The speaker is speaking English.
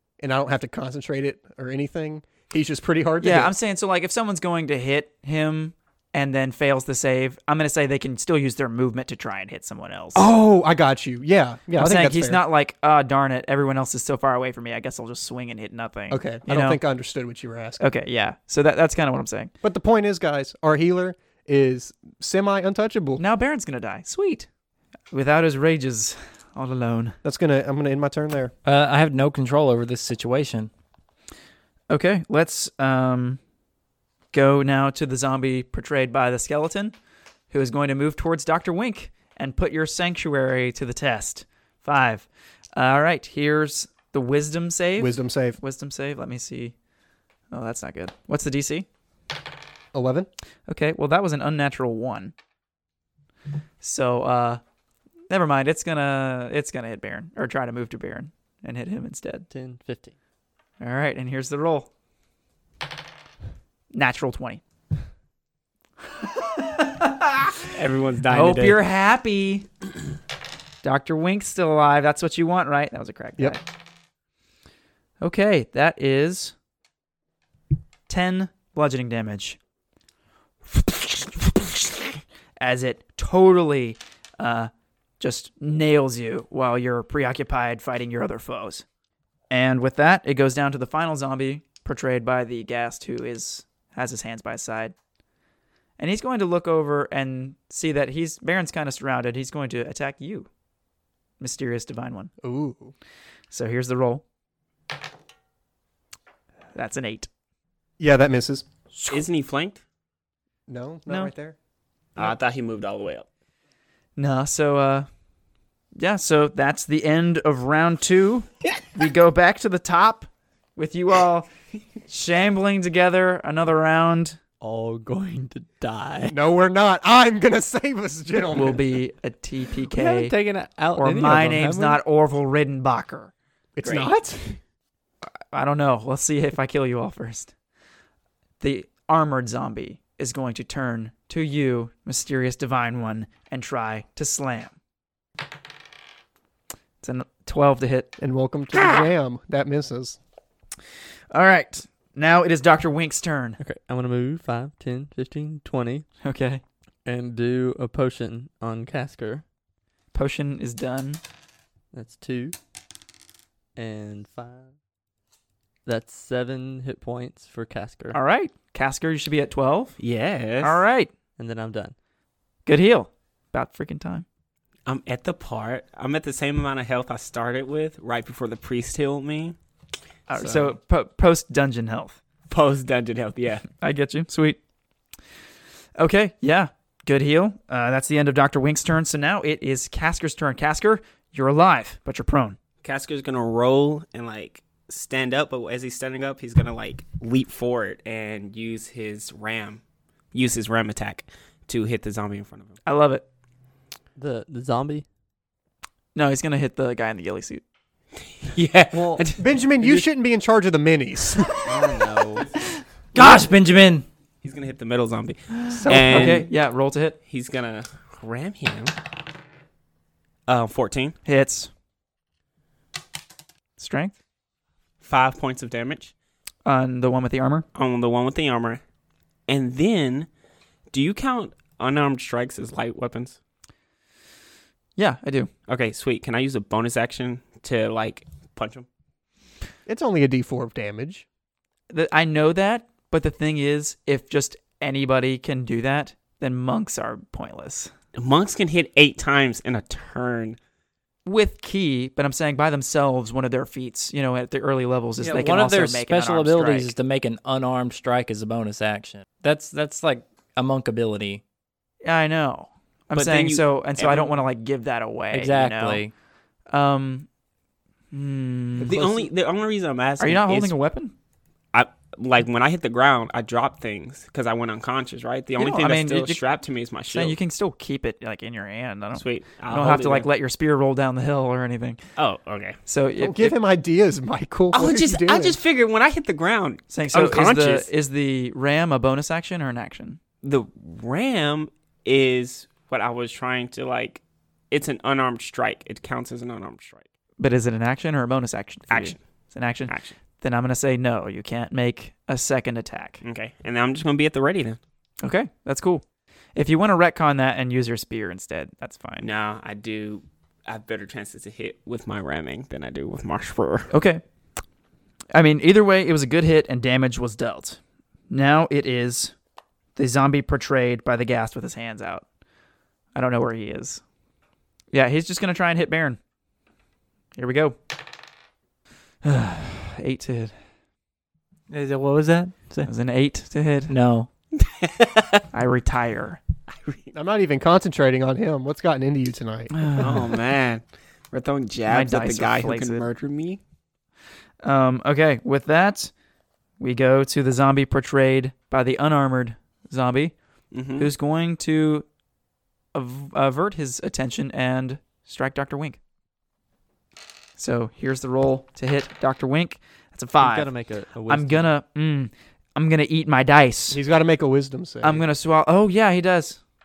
and I don't have to concentrate it or anything. He's just pretty hard to Yeah, hit. I'm saying so. Like, if someone's going to hit him and then fails the save, I'm gonna say they can still use their movement to try and hit someone else. oh, I got you. Yeah, yeah. I'm I think saying that's he's fair. not like, ah, darn it, everyone else is so far away from me. I guess I'll just swing and hit nothing. Okay, I you don't know? think I understood what you were asking. Okay, yeah. So that that's kind of what I'm saying. But the point is, guys, our healer is semi untouchable. Now Baron's gonna die. Sweet. Without his rages, all alone. That's gonna. I'm gonna end my turn there. Uh, I have no control over this situation. Okay, let's um go now to the zombie portrayed by the skeleton, who is going to move towards Doctor Wink and put your sanctuary to the test. Five. All right. Here's the wisdom save. Wisdom save wisdom save. Let me see. Oh, that's not good. What's the DC? eleven. Okay, well that was an unnatural one. So uh never mind, it's gonna it's gonna hit Baron. Or try to move to Baron and hit him instead. 10, 15. Alright, and here's the roll. Natural twenty. uh, everyone's dying. Hope today. you're happy. Dr. Wink's still alive. That's what you want, right? That was a crack. Yep. die. Okay, that is 10 bludgeoning damage. As it totally uh, just nails you while you're preoccupied fighting your other foes. And with that, it goes down to the final zombie, portrayed by the ghast who is has his hands by his side and he's going to look over and see that he's Baron's kind of surrounded. He's going to attack you, mysterious divine one. Ooh. So here's the roll. That's an eight. Yeah, that misses. Isn't he flanked? No, not No. right there. Ah, I thought he moved all the way up. No, so uh, yeah, so that's the end of round two. we go back to the top with you all shambling together another round. All going to die. No, we're not. I'm gonna save us, gentlemen. Will be a TPK. taken out Or my name's not Orville Ridenbacher. it's Great. not. I don't know. Let's see if I kill you all first. The armored zombie is going to turn to you, mysterious divine one, and try to slam. It's a 12 to hit. And welcome to the jam. That misses. All right. Now it is Dr. Wink's turn. Okay, I'm going to move 5, 10, 15, 20, Okay. and do a potion on Casker. Potion is done. That's 2. And 5. That's 7 hit points for Casker. All right. Casker, you should be at 12. Yes. All right. And then I'm done. Good heal. About freaking time. I'm at the part. I'm at the same amount of health I started with right before the priest healed me. All right, So- so po- post dungeon health. Post dungeon health. Yeah. I get you. Sweet. Okay, yeah. Good heal. Uh, that's the end of Dr. Wink's turn. So now it is Casker's turn. Casker, you're alive, but you're prone. Casker's gonna roll and like stand up, but as he's standing up, he's gonna like leap forward and use his ram, use his ram attack to hit the zombie in front of him. I love it. The the zombie? No, he's going to hit the guy in the ghillie suit. Yeah. Well, Benjamin, you shouldn't be in charge of the minis. Oh no. Gosh, Benjamin. He's gonna hit the middle zombie. So- and Okay, yeah, roll to hit. he's gonna ram him. Uh, 14. Hits. Strength Five points of damage. on the one with the armor. on the one with the armor. And then, do you count unarmed strikes as light weapons? Yeah, I do. Okay, sweet. Can I use a bonus action to like punch him? it's only a D4 of damage. Th- I know that, but the thing is, if just anybody can do that, then monks are pointless. Monks can hit eight times in a turn. with key, but I'm saying by themselves, one of their feats, you know, at the early levels is Yeah, they can one of also their make special an unarmed abilities is strike. to make an unarmed strike as a bonus action. That's that's like a monk ability. I know. I'm But then saying you- so, and so I don't every- want to like give that away. you know? exactly. Um, hmm. The only the only reason I'm asking Are you not is holding a weapon? like when I hit the ground, I dropped things because I went unconscious. Right. The only know, thing I that's mean, still you- you- strapped to me is my Saying shield. you can still keep it like in your hand. I don't. Sweet. You I'll don't hold have it to like then. let your spear roll down the hill or anything. Oh, okay. So if, Don't give if- him ideas, Michael. I was What are you just I doing? just figured when I hit the ground, saying so is the unconscious. is the ram a bonus action or an action? the ram is what I was trying to like. It's an unarmed strike. It counts as an unarmed strike. But is it an action or a bonus action? for you? Action. It's an action. Action. Then I'm gonna say no. You can't make a second attack. Okay. And then I'm just gonna be at the ready then. Okay, that's cool. If you want to retcon that and use your spear instead, that's fine. No, I do. I have better chances to hit with my ramming than I do with my spur. Okay. I mean, either way, it was a good hit and damage was dealt. Now it is the zombie portrayed by the ghast with his hands out. I don't know where he is. Yeah, he's just going to try and hit Baron. Here we go. eight to hit. Is it- What was that? That was an eight to hit. No. I retire. I'm not even concentrating on him. What's gotten into you tonight? oh man, we're throwing jabs at the dice are guy who flaccid. can murder me. Um, okay, with that, we go to the zombie portrayed by the unarmored zombie. Mm-hmm. who's going to av- avert his attention and strike Dr. Wink. So here's the roll to hit Dr. Wink. That's a You've got to five. make a, a I'm wisdom. gonna, mm, I'm gonna eat my dice. He's got to make a wisdom save. I'm gonna swallow. Oh yeah, he does.